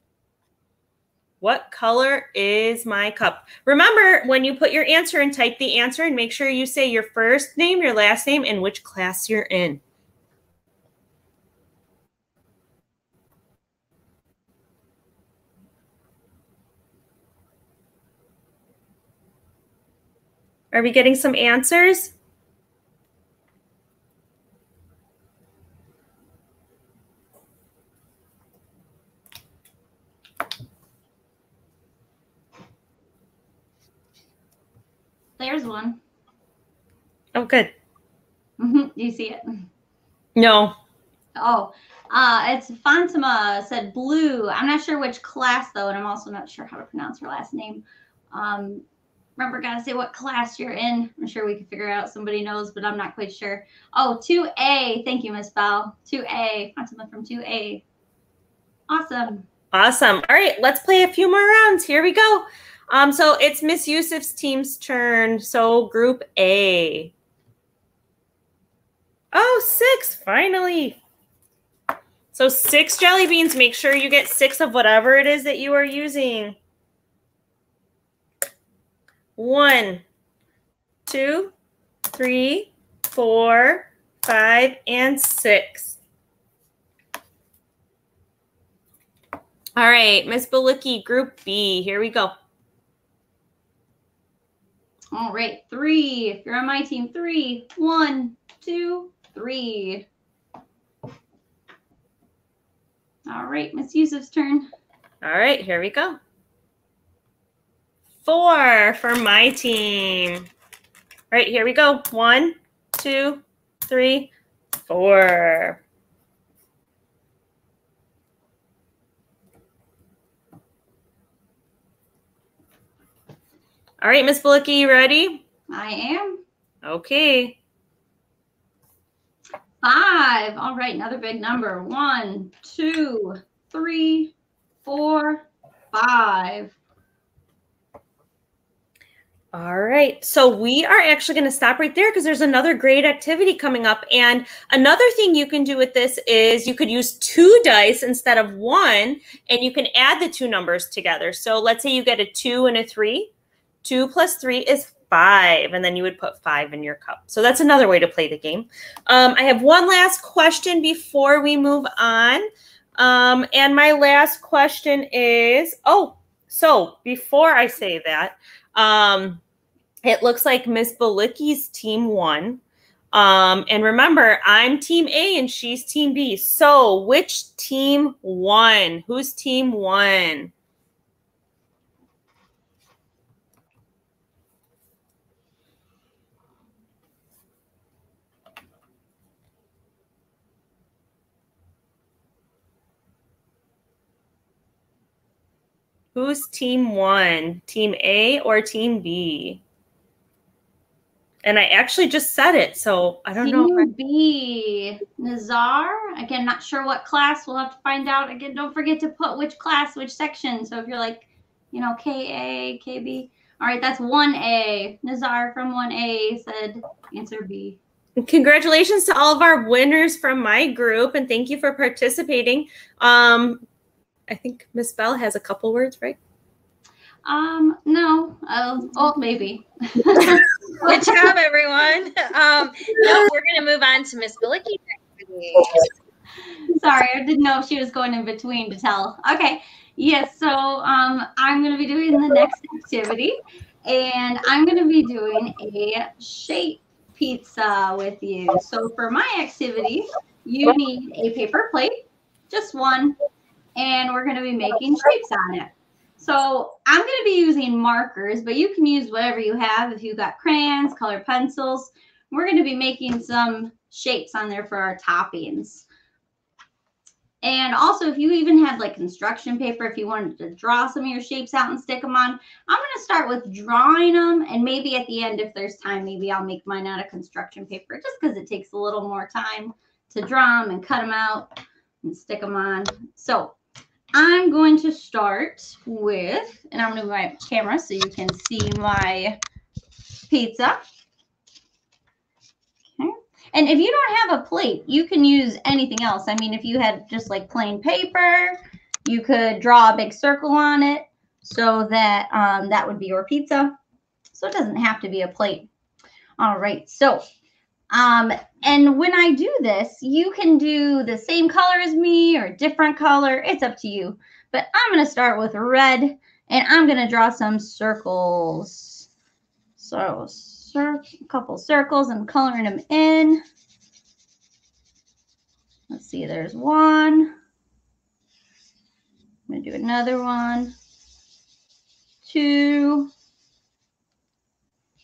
What color is my cup? Remember, when you put your answer and type the answer and make sure you say your first name, your last name, and which class you're in. Are we getting some answers? There's one. Oh, good. Mm-hmm. Do you see it? No. Oh, uh, it's Fatima said blue. I'm not sure which class though, and I'm also not sure how to pronounce her last name. Um, remember, gotta say what class you're in. I'm sure we can figure out. Somebody knows, but I'm not quite sure. Oh, 2A. Thank you, Miss Bell. 2A. Fatima from 2A. Awesome. Awesome. All right, let's play a few more rounds. Here we go. Um, so it's Miss Yusuf's team's turn. So group A. Oh, six, finally. So six jelly beans. Make sure you get six of whatever it is that you are using. One, two, three, four, five, and six. All right, Miss Bullocky, Group B. Here we go. All right, three. If you're on my team, three. One, two, three. All right, Miss Yusuf's turn. All right, here we go four for my team. All right, here we go. One, two, three, four. All right, Miss Bullocky, you ready? I am. Okay. Five. All right, another big number. One, two, three, four, five. All right. So we are actually going to stop right there because there's another great activity coming up. And another thing you can do with this is you could use two dice instead of one, and you can add the two numbers together. So let's say you get a two and a three. Two plus three is five, and then you would put five in your cup. So that's another way to play the game. Um, I have one last question before we move on. Um, and my last question is, oh, so before I say that, um, it looks like Miss Balicki's team won. Um, and remember, I'm team A and she's team B. So which team won? Whose team won? Who's team one? Team A or team B? And I actually just said it, so I don't know. Team B, Nazar. Again, not sure what class. We'll have to find out. Again, don't forget to put which class, which section. So if you're like, you know, KA, KB. All right, that's 1A. Nazar from 1A said answer B. Congratulations to all of our winners from my group, and thank you for participating. Um, I think Miss Bell has a couple words, right? Um, no. Uh, oh, maybe. Good job, everyone. Um, no, we're gonna move on to Miss Bilicki. Sorry, I didn't know if she was going in between to tell. Okay. Yes, so um, I'm going to be doing the next activity, and I'm going to be doing a shape pizza with you. So for my activity, you need a paper plate, just one, and we're going to be making shapes on it. So I'm going to be using markers, but you can use whatever you have. If you've got crayons, colored pencils, we're going to be making some shapes on there for our toppings. And also, if you even have like construction paper, if you wanted to draw some of your shapes out and stick them on, I'm going to start with drawing them. And maybe at the end, if there's time, maybe I'll make mine out of construction paper just because it takes a little more time to draw them and cut them out and stick them on. So I'm going to start with, and I'm going to move my camera so you can see my pizza. Okay. And if you don't have a plate, you can use anything else. I mean, if you had just like plain paper, you could draw a big circle on it so that um, that would be your pizza. So it doesn't have to be a plate. All right, so um, and when I do this, you can do the same color as me or different color. It's up to you. But I'm going to start with red and I'm going to draw some circles. So cir a couple circles I'm coloring them in. Let's see, there's one. I'm going to do another one. Two.